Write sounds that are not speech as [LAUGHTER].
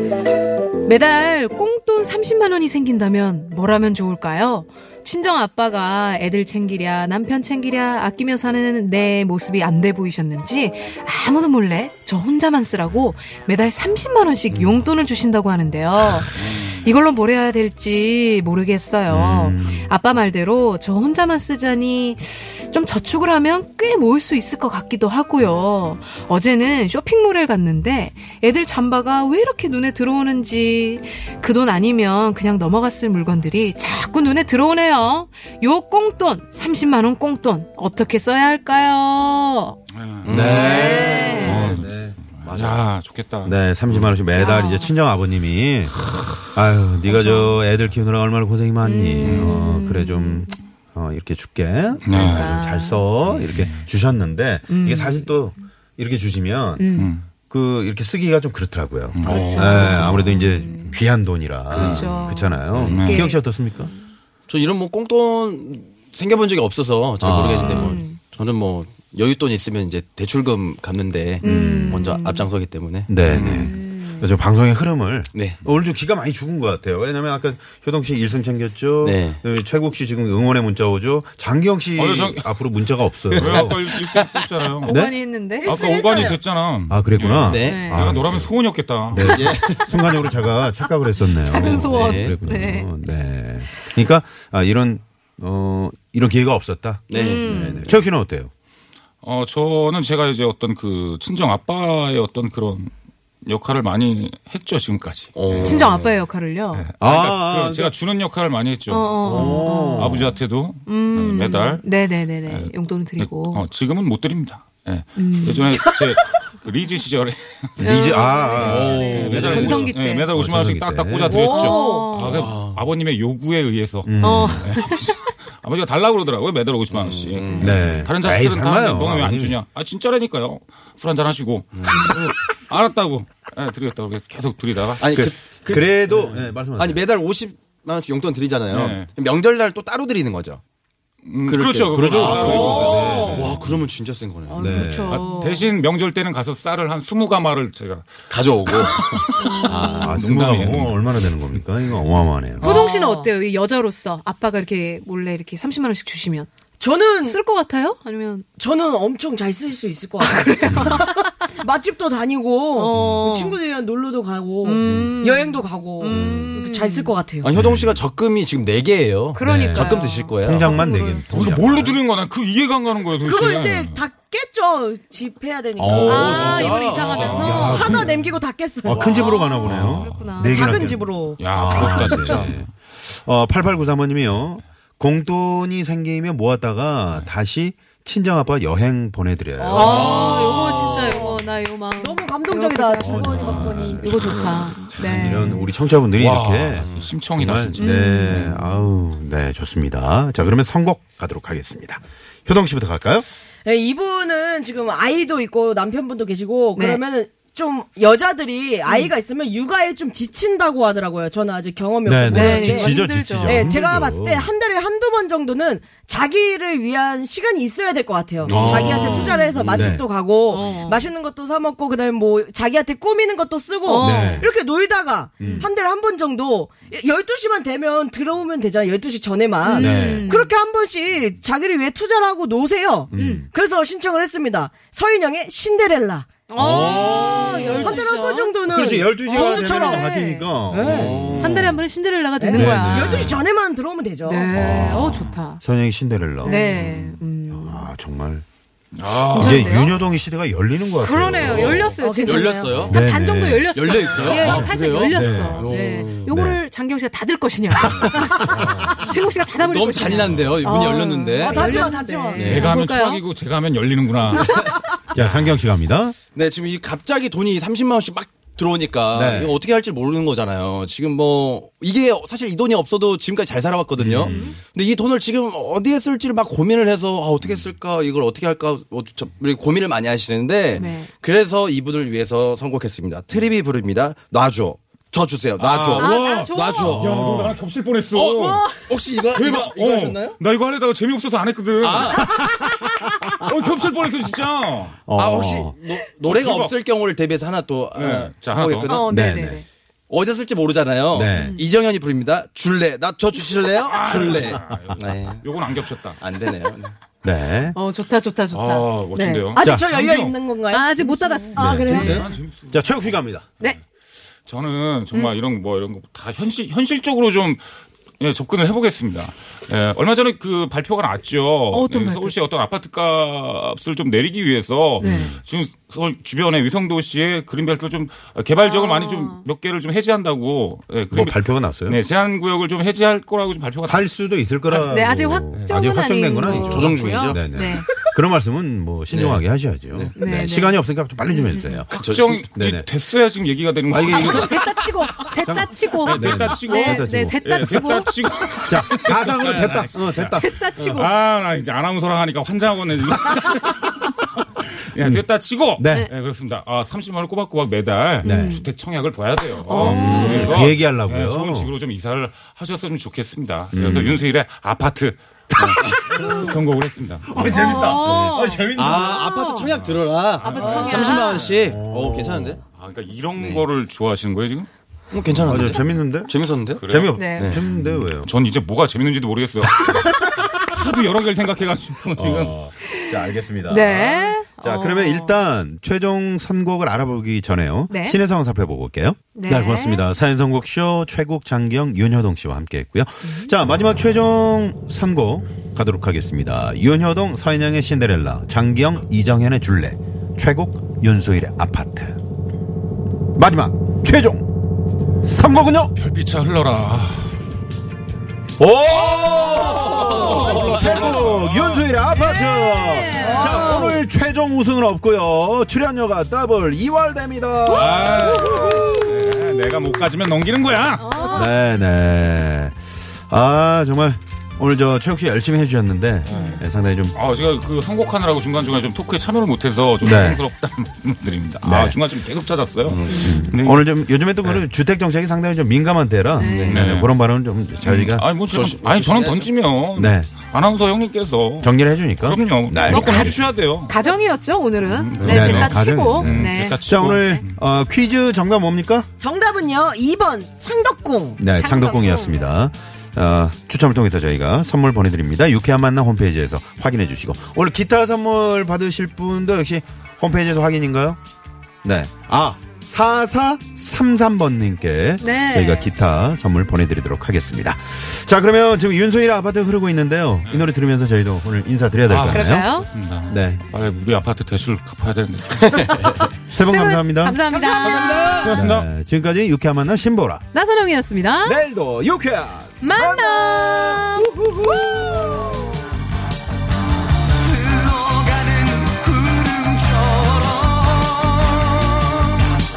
매달 꽁돈 30만 원이 생긴다면 뭘 하면 좋을까요? 친정 아빠가 애들 챙기랴 남편 챙기랴 아끼며 사는 내 모습이 안 돼 보이셨는지 아무도 몰래 저 혼자만 쓰라고 매달 30만 원씩 용돈을 주신다고 하는데요. 이걸로 뭘 해야 될지 모르겠어요. 아빠 말대로 저 혼자만 쓰자니 좀 저축을 하면 꽤 모을 수 있을 것 같기도 하고요. 어제는 쇼핑몰에 갔는데 애들 잠바가 왜 이렇게 눈에 들어오는지 그 돈 아니면 그냥 넘어갔을 물건들이 자꾸 눈에 들어오네요. 요 꽁돈 30만 원 꽁돈 어떻게 써야 할까요? 네. 어, 네. 야 아, 좋겠다. 아. 네, 30만 원씩 매달 이제 친정 아버님이 아유, 네가 저 애들 키우느라 얼마나 고생이 많니. 음. 어, 그래 좀 어, 이렇게 줄게. 네. 어, 잘 음. 써. 이렇게 주셨는데 이게 사실 또 이렇게 주시면 음. 그 이렇게 쓰기가 좀 그렇더라고요. 네, 아무래도 이제 귀한 돈이라 그렇죠. 그렇잖아요. 네. 기억 씨 어떻습니까? 저 이런 뭐 꽁돈 생겨본 적이 없어서 잘 아. 모르겠는데 음. 뭐 저는 뭐 여윳돈 있으면 이제 대출금 갚는데 음. 먼저 앞장서기 때문에. 네, 네. 저 방송의 흐름을 네. 오늘 좀 기가 많이 죽은 것 같아요. 왜냐면 아까 효동 씨 1승 챙겼죠. 네. 네, 최국 씨 지금 응원의 문자 오죠. 장기영 씨 어, 저- 앞으로 문자가 없어요. 네, 왜 아까 일승 했잖아요. 오관이 했는데 네? 아까 오관이 됐잖아. 아 그랬구나. 네. 네. 아, 내가 너라면 소원이었겠다. [LAUGHS] 네. 순간적으로 제가 착각을 했었네요. 작은 소원. 네, 그랬군요. 네. 네. 그러니까 아, 이런 어 이런 기회가 없었다. 네. 네, 네. 최국 씨는 어때요? 어 저는 제가 이제 어떤 그 친정 아빠의 어떤 그런 역할을 많이 했죠 지금까지. 어. 친정 아빠의 역할을요. 아, 그러니까 그 아, 제가 주는 역할을 많이 했죠. 어, 어, 아버지한테도 음. 네, 매달 네네네네 용돈을 드리고 음. 어, 지금은 못 드립니다. 예. 예전에 제그 리즈 시절에 리즈 아, 아, 아. 매달 네, 전성기 50, 때. 예, 매달 50만 원씩 어, 전성기 딱딱 때. 꽂아 드렸죠. 아, 그 아버님의 요구에 의해서 음. 네, 어. 아버지가 달라고 그러더라고요. 매달 50만 원씩. 네. 다른 에이, 자식들은 상관해요. 다 너는 왜 안 아버님. 주냐? 아 진짜라니까요. 술 한잔 하시고 알았다고 예, 드리겠다고 이렇게 계속 드리다가 아니 그, 그, 래도 네, 말씀하세요. 아니 매달 50만 원씩 용돈 드리잖아요. 네. 명절날 또 따로 드리는 거죠. 음, 그럴 그렇죠. 때. 그렇죠. 아, 아, 와, 그러면 진짜 센 거네요. 네. 그렇죠. 아, 대신 명절 때는 가서 쌀을 한 20가마를 제가 가져오고. 아, 승부가 농담이에요, 뭐 얼마나 되는 겁니까? 이거 아, 어마어마하네요. 호동 씨는 어때요? 이 여자로서 아빠가 이렇게 몰래 이렇게 30만 원씩 주시면 저는 쓸 것 같아요? 아니면 아, 저는 엄청 잘 쓸 수 있을 것 같아요. [LAUGHS] 맛집도 다니고 어. 친구들이랑 놀러도 가고 여행도 가고 잘 쓸 것 같아요. 아, 효동 씨가 적금이 지금 4개예요. 그러니까요. 적금 드실 거예요. 통장만 내게. 어, [LAUGHS] 이거 뭘로 들은 거야? 난그 이해가 안 가는 거야, 도대체. 그거 이제 다 깼죠. 집 해야 되니까 어, 아, 진짜? 아, 이분 이상하면서 하나 남기고 다 깼어요. 아, 큰 집으로 가나 보네요. 그렇구나. 네 개나 작은 깼네. 집으로. 야, 부럽다, 진짜. 네. 어, 8893번님이요. 공돈이 생기면 모았다가 다시 친정아빠 여행 보내드려요. 아, 어, 요거 진짜 요거 나 요 마음. 너무 어, 감동적이다. 즐거니 막거니. 요거 좋다. 네. 이런 우리 청취자분들이 와, 이렇게. 심청이다, 정말, 진짜. 음. 네, 아우, 네, 좋습니다. 자, 그러면 선곡 가도록 하겠습니다. 효동 씨부터 갈까요? 네, 이분은 지금 아이도 있고 남편분도 계시고 네. 그러면은 좀 여자들이 아이가 있으면 육아에 좀 지친다고 하더라고요. 저는 아직 경험이 네, 없어서. 네. 네, 지치죠, 힘들죠. 지치죠. 네, 힘들죠. 제가 봤을 때 한 달에 한두 번 정도는 자기를 위한 시간이 있어야 될 것 같아요. 아. 자기한테 투자를 해서 맛집도 가고 맛있는 것도 사 먹고 그다음에 뭐 자기한테 꾸미는 것도 쓰고 어. 네. 음. 이렇게 놀다가 한 달에 한 번 정도 12시만 되면 들어오면 되잖아요. 12시 전에만. 음. 네. 그렇게 한 번씩 자기를 위해 투자를 하고 노세요. 음. 그래서 신청을 했습니다. 서인영의 신데렐라. 어, 한 달에 한 번 열두 정도는 그렇죠. 12시간 공주처럼 되면 네. 네, 바뀌니까. 어. 한 달에 한 번은 신데렐라가 되는 거야. 12시 전에만 들어오면 되죠. 네. 아. 어, 좋다. 선영이 신데렐라. 네. 음. 아, 정말. 아, 이제 윤여동의 시대가 열리는 것 같아요. 그러네요. 열렸어요. 어, 지금. 열렸어요? 네, 반 네. 정도 열렸어요. 열려 있어요? 예, 아, 살짝 그래요? 열렸어. 네. 네. 오. 요거를 장경 씨가 닫을 [LAUGHS] 것이냐. [LAUGHS] 최국 씨가 닫아버릴 너무 것이냐. 잔인한데요. 문이 아, 열렸는데. 아, 닫지 마, 열렸는데. 닫지 마. 네. 내가 하면 볼까요? 초박이고 제가 하면 열리는구나. 자, 상경 씨 갑니다. 네, 지금 이 갑자기 돈이 30만 원씩 막 들어오니까 네. 이거 어떻게 할지 모르는 거잖아요. 지금 뭐 이게 사실 이 돈이 없어도 지금까지 잘 살아왔거든요. 음. 근데 이 돈을 지금 어디에 쓸지를 막 고민을 해서 아, 어떻게 쓸까 이걸 어떻게 할까 어, 저- 우리 고민을 많이 하시는데 네. 그래서 이분을 위해서 선곡했습니다. 트립이 부릅니다. 놔줘. 저 주세요. 놔줘. 아, 놔줘. 놔줘. 야, 너 나랑 겹칠 뻔했어. 어, 혹시 이거 이거, 이거 어, 하셨나요? 아. 나 이거 하려다가 재미없어서 안 했거든. [LAUGHS] 어, 겹칠 뻔했어, 진짜. 어. 아 혹시 노, 노래가 어, 대박. 없을 경우를 대비해서 하나 또 네. 아, 자, 하나 더. 선곡했거든. 어, 네, 네네. 네. 어제 쓸지 모르잖아요. 네. 이정현이 부릅니다. 줄래? 나 저 주실래요? 아, 줄래? 네. 요건 안 겹쳤다. 안 되네요. 네. 네. 어, 좋다, 좋다, 좋다. 아, 네. 멋진데요. 아직 자, 저 열려 장기영. 있는 건가요? 아, 아직 못 닫았어. 네. 아, 그래요? 난 재밌어. 네, 자, 최욱 씨 갑니다. 네. 저는 정말 음. 이런 뭐 이런 거 다 현실 현실적으로 좀 예, 접근을 해보겠습니다. 예, 얼마 전에 그 발표가 나왔죠. 예, 어떤 발표? 서울시 의 어떤 아파트 값을 좀 내리기 위해서 네. 지금 서울 주변의 위성도시의 그린벨트 좀 개발적을 많이 좀 아. 몇 개를 좀 해제한다고. 예, 뭐 그린- 발표가 났어요? 네, 제한 구역을 좀 해제할 거라고 좀 발표가 할 수도 있을 거라. 네, 아직 확정은 된 아닌 건 아니죠. 거고요. 조정 중이죠? 네, 네. 네. 그런 말씀은 뭐 신중하게 하셔야죠. 네. 네, 네. 시간이 없으니까 좀 빨리 좀 해주세요. 확정이 네네. 됐어야 지금 얘기가 되는 아, 이게- 거예요. 이게- 아, 됐다 치고, 됐다 치고. 네, 됐다 치고. 네, 됐다 네, 치고. 됐다 예, 치고. 됐다 치고. 자, 가상으로 됐다. 어, 됐다. 됐다 치고. 아, 나 이제 아나운서랑 하니까 환장하겠네. [LAUGHS] 지금. 예, 됐다 치고. 네. 예, 그렇습니다. 아, 30만 원 꼬박꼬박 매달 주택 청약을 봐야 돼요. 어, 그래서 그 얘기하려고요. 음. 예, 좋은 집으로 좀 이사를 하셨으면 좋겠습니다. 그래서 윤수일의 아파트 [LAUGHS] 예, 선곡을 했습니다. 재밌다. 어. 재밌다. 아, 아파트 청약 들어라. 아파트 청약. 30만 원씩. 어, 괜찮은데? 아, 그러니까 이런 거를 좋아하시는 거예요, 지금? 어, 괜찮은데? 맞아, 재밌는데? 재밌었는데? 그래요? 재미없. 네. 재밌는데 왜요? 전 이제 뭐가 재밌는지도 모르겠어요. [LAUGHS] 하도 여러 개를 생각해가지고 지금. 어. 자, 알겠습니다. 네. 자, 어. 그러면 일단 최종 선곡을 알아보기 전에요. 네. 신의 상황 살펴보고 올게요. 네. 네, 고맙습니다. 사연 선곡쇼 최국 장경 윤효동 씨와 함께 했고요. 자, 마지막 최종 선곡 가도록 하겠습니다. 윤효동 서인영의 신데렐라, 장경 이정현의 줄래, 최국 윤수일의 아파트. 마지막 최종 선곡은요? 별빛아 흘러라. 최국 윤수일의 아파트. 네. 자 아. 오늘 최종 우승은 없고요. 출연료가 더블 2월됩니다. 아, 네, 내가 못 가지면 넘기는 거야. 네네. 아 정말 오늘 저 최욱 씨 열심히 해주셨는데 네, 상당히 좀 아, 제가 그 선곡하느라고 중간중간에 좀 토크에 참여를 못해서 좀 네. 죄송스럽다는 [LAUGHS] 말씀을 드립니다. 아, 네. 중간 좀 계속 찾았어요. 네. 오늘 좀 요즘에 또 그런 주택 정책이 상당히 좀 민감한 때라 네, 네, 그런 발언은 좀 저희가 아니, 뭐, 저, 조심- 아니, 저는 조심해야죠. 던지면. 네. 아나운서 형님께서. 정리를 해주니까. 그럼요. 네, 무조건 알겠습니다. 해주셔야 돼요. [LAUGHS] 가정이었죠, 오늘은. 네, 네, 됐다 네, 가정. 치고. 음, 네. 그러니까 자 치고. 오늘 어, 퀴즈 정답 뭡니까? 정답은요. 2번 창덕궁. 네, 창덕궁이었습니다. 어, 추첨을 통해서 저희가 선물 보내드립니다. 유쾌한 만남 홈페이지에서 확인해 주시고 오늘 기타 선물 받으실 분도 역시 홈페이지에서 확인인가요? 네. 아, 4433번님께 네. 저희가 기타 선물 보내드리도록 하겠습니다. 자, 그러면 지금 윤소일 아파트 흐르고 있는데요. 이 노래 들으면서 저희도 오늘 인사드려야 될 것 아, 같아요. 그럴까요? 맞습니다. 네. 빨리 우리 아파트 대출 갚아야 되는데. 세 분 감사합니다. 감사합니다. 수고하셨습니다. 네, 지금까지 유쾌한 만남 신보라. 네, 나선홍이었습니다. 내일도 유쾌한 만나. 우후후.